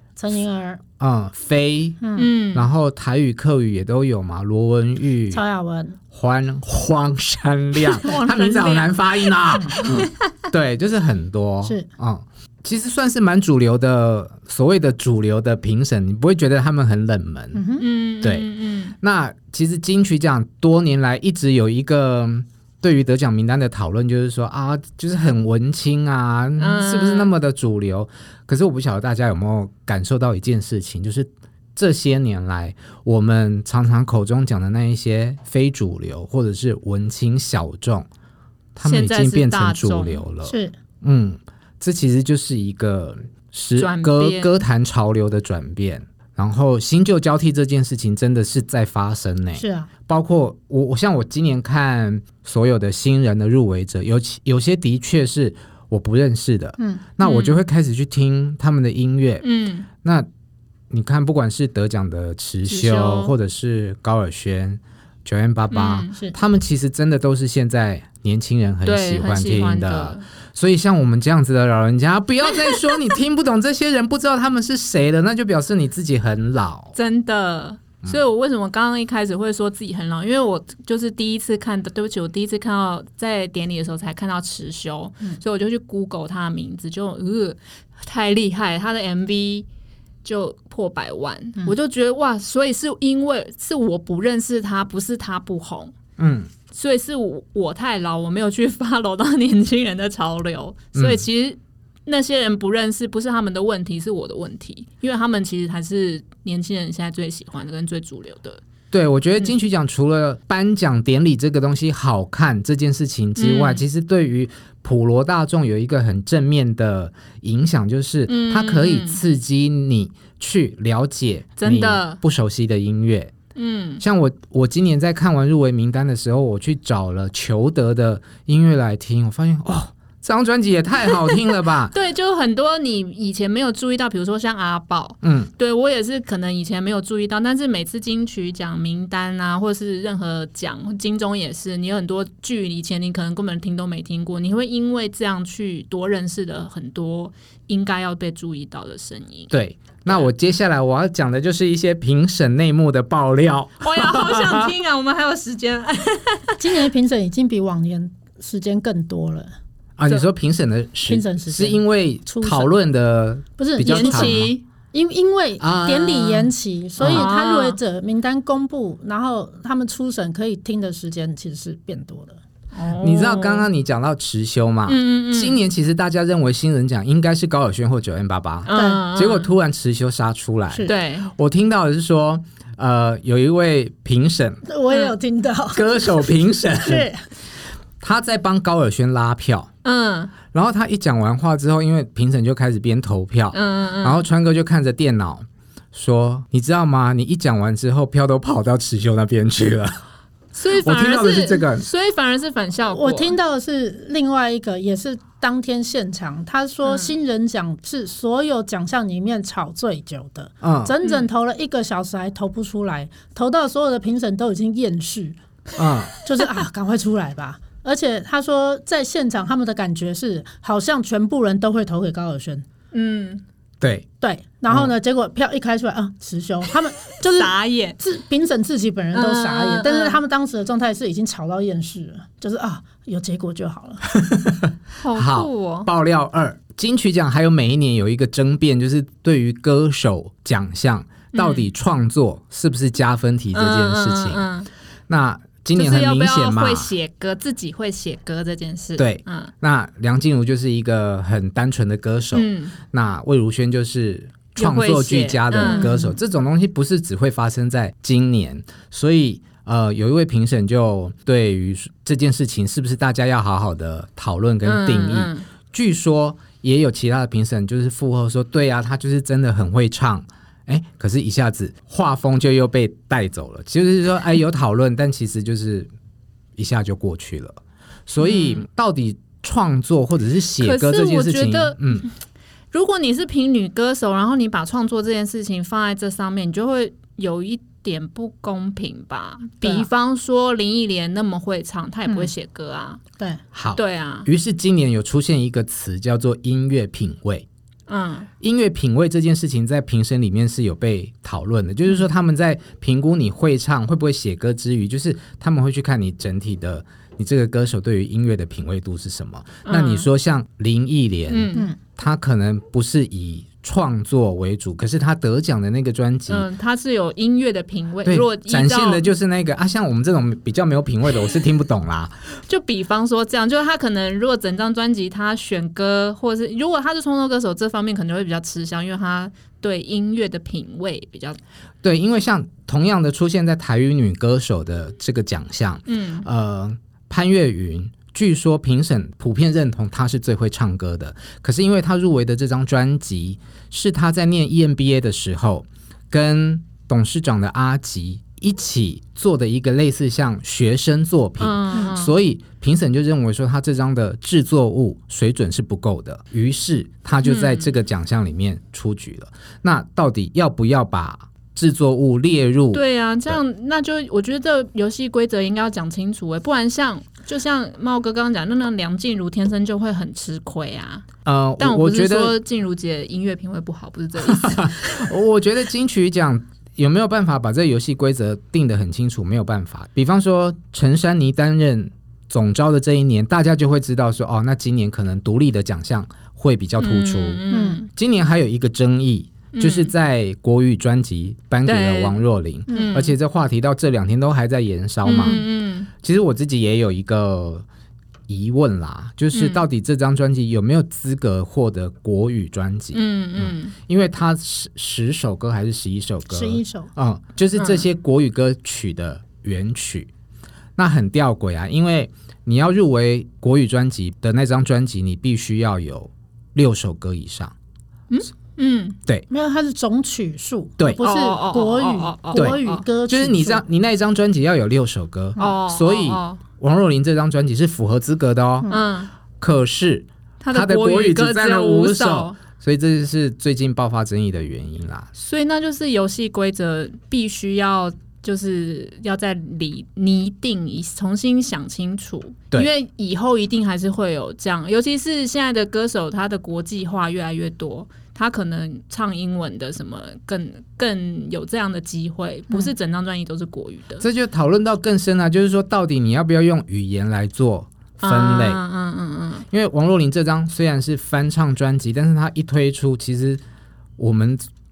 陈莹儿、嗯，飞。嗯，然后台语、客语也都有嘛，罗文玉、曹雅文，欢荒 山亮，山亮他名字好难发 音啊。对，就是很多是嗯，其实算是蛮主流的，所谓的主流的评审，你不会觉得他们很冷门。嗯哼，嗯，对嗯那其实金曲奖多年来一直有一个嗯对于得奖名单的讨论，就是说啊，就是很文青啊，嗯是不是那么的主流？可是我不晓得大家有没有感受到一件事情，就是这些年来我们常常口中讲的那一些非主流或者是文青小众，他们已现在经是变大成主众流了。是嗯，这其实就是一个时转歌变歌坛潮流的转变。然后新旧交替这件事情真的是在发生呢、是啊，包括我，我像我今年看所有的新人的入围者，有其有些的确是我不认识的，嗯，那我就会开始去听他们的音乐。嗯那你看，不管是得奖的池池修，修或者是高尔宣、九 N 八八嗯，是他们其实真的都是现在年轻人很喜对，欢很喜听欢的。，所以像我们这样子的老人家， 不要再说你听不懂这些人，不知道他们是谁了，那就表示你自己很老。真的。所以我为什么刚刚一开始会说自己很老？因为我就是第一次看到，对不起，我第一次看到在典礼的时候才看到池修，所以我就去 Google 他的名字，就呃太厉害，他的 MV 就破百万，我就觉得哇，所以是因为是我不认识他，不是他不红，嗯，所以是我我太老，我没有去 follow 到年轻人的潮流，所以其实那些人不认识不是他们的问题，是我的问题，因为他们其实才是年轻人现在最喜欢的跟最主流的。对，我觉得金曲奖除了颁奖典礼这个东西好看这件事情之外，嗯其实对于普罗大众有一个很正面的影响，就是嗯它可以刺激你去了解真的你不熟悉的音乐。嗯！像我，我今年在看完入围名单的时候，我去找了裘德的音乐来听，我发现哦，这张专辑也太好听了吧对就很多你以前没有注意到，比如说像阿宝，嗯，对我也是可能以前没有注意到，但是每次金曲奖名单啊，或者是任何奖，金钟也是，你有很多剧以前你可能根本听都没听过，你会因为这样去多认识的很多应该要被注意到的声音。对。那我接下来我要讲的就是一些评审内幕的爆料。我呀，好想听啊！我们还有时间，今年的评审已经比往年时间更多了，啊，你说评审的时评审时间是因为初审讨论的不是比较延长吗期因因为啊典礼延期，所以他入围者名单公布，然后他们初审可以听的时间其实是变多了。你知道刚刚你讲到持修嘛？哦嗯嗯嗯今年其实大家认为新人奖应该是高尔宣或九 N 八八，嗯结果突然持修杀出来。啊是对我听到的是说，呃，有一位评审，我也有听到，歌手评审， 是他在帮高尔宣拉票。嗯然后他一讲完话之后，因为评审就开始边投票，嗯嗯然后川哥就看着电脑说：“你知道吗？你一讲完之后，票都跑到持修那边去了。所以反我听到而的是这个所以反而是反效果。我听到的是另外一个，也是当天现场，他说嗯新人奖是所有奖项里面吵最久的。”啊嗯整整投了一个小时还投不出来，投到所有的评审都已经厌世， 嗯，就是 啊，赶快出来吧！而且他说，在现场他们的感觉是，好像全部人都会投给高尔宣。嗯对，对，然后呢，结果票一开出来啊，持修，他们 就是傻眼，自评审自己本人都傻嗯嗯眼嗯，但是他们当时的状态是已经吵到厌世了，就是啊，有结果就好了。好好酷哦！爆料二，金曲奖还有每一年有一个争辩，就是对于歌手奖项到底创作是不是加分题这件事情。嗯嗯嗯嗯那今年就是很要不明要显嘛，会写歌，自己会写歌这件事。对嗯那梁静茹就是一个很单纯的歌手，嗯，那魏如萱就是创作俱佳嗯的歌手，这种东西不是只会发生在今年，所以呃，有一位评审就对于这件事情是不是大家要好好的讨论跟定义。嗯嗯据说也有其他的评审就是附和说，对啊，他就是真的很会唱。哎，可是一下子画风就又被带走了。其实是说，哎，有讨论，但其实就是一下就过去了。所以到底创作或者是写歌嗯可是这件事我觉情得，嗯，如果你是凭女歌手，然后你把创作这件事情放在这上面，你就会有一点不公平吧？对啊比方说林忆莲那么会唱，她也不会写歌啊。对，嗯好，对啊，于是今年有出现一个词叫做音乐品味。嗯音乐品味这件事情在评审里面是有被讨论的，就是说他们在评估你会唱会不会写歌之余，就是他们会去看你整体的你这个歌手对于音乐的品味度是什么。那你说像林忆莲，嗯她可能不是以创作为主，可是她得奖的那个专辑。嗯，她是有音乐的品味。对如果，依展现照的就是那个啊，像我们这种比较没有品味的，我是听不懂啦。就比方说这样，就是他可能如果整张专辑他选歌，或者是如果他是创作歌手，这方面可能会比较吃香，因为他对音乐的品味比较对，因为像同样的出现在台语女歌手的这个奖项，嗯呃，潘越云，据说评审普遍认同她是最会唱歌的。可是因为她入围的这张专辑是她在念 E EMBA 的时候，跟董事长的阿吉一起做的一个类似像学生作品。嗯所以评审就认为说她这张的制作物水准是不够的，于是她就在这个奖项里面出局了。那到底要不要把制作物列入？对啊，这样那就我觉得游戏规则应该要讲清楚哎、不然像就像茂哥刚刚讲，那那梁静茹天生就会很吃亏啊。呃，但我不觉是得， 说嗯静茹姐音乐品味不好，不是这个意思。我觉得金曲奖。有没有办法把这个游戏规则定得很清楚？没有办法。比方说，陈珊妮担任总招的这一年，大家就会知道说，哦，那今年可能独立的奖项会比较突出。嗯今年还有一个争议，就是在国语专辑颁给了对王若琳，嗯而且哦这话题到这两天都还在延烧嘛。嗯嗯其实我自己也有一个疑问啦，嗯就是到底这张专辑有没有资格获得国语专辑？嗯嗯因为它十十首歌还是十一首歌？十一首，嗯，就是这些国语歌曲的原曲，那很吊诡啊，因为你要入围国语专辑的那张专辑，你必须要有六首歌以上。嗯，没有，它是总曲数，对不是哦哦哦国语哦哦哦国语对歌曲就数，是你这样，你那一张专辑要有六首歌，哦，所以哦王若琳这张专辑是符合资格的哦。嗯，可是他他的国国语歌只占有了五五首，所以这是最近爆发争议的原因啦。所以那就是游戏规则必须要就是要在里拟定一重新想清楚，因对为以后一定还是会有这样，尤其是现在的歌手，他的国际化越来越多。他可能唱英文的什么更更有这样的机会，不是整张专辑都是国语的、这就讨论到更深啊，就是说到底你要不要用语言来做分类？嗯嗯嗯嗯，因为王若琳这张虽然是翻唱专辑，但是她一推出，其实我们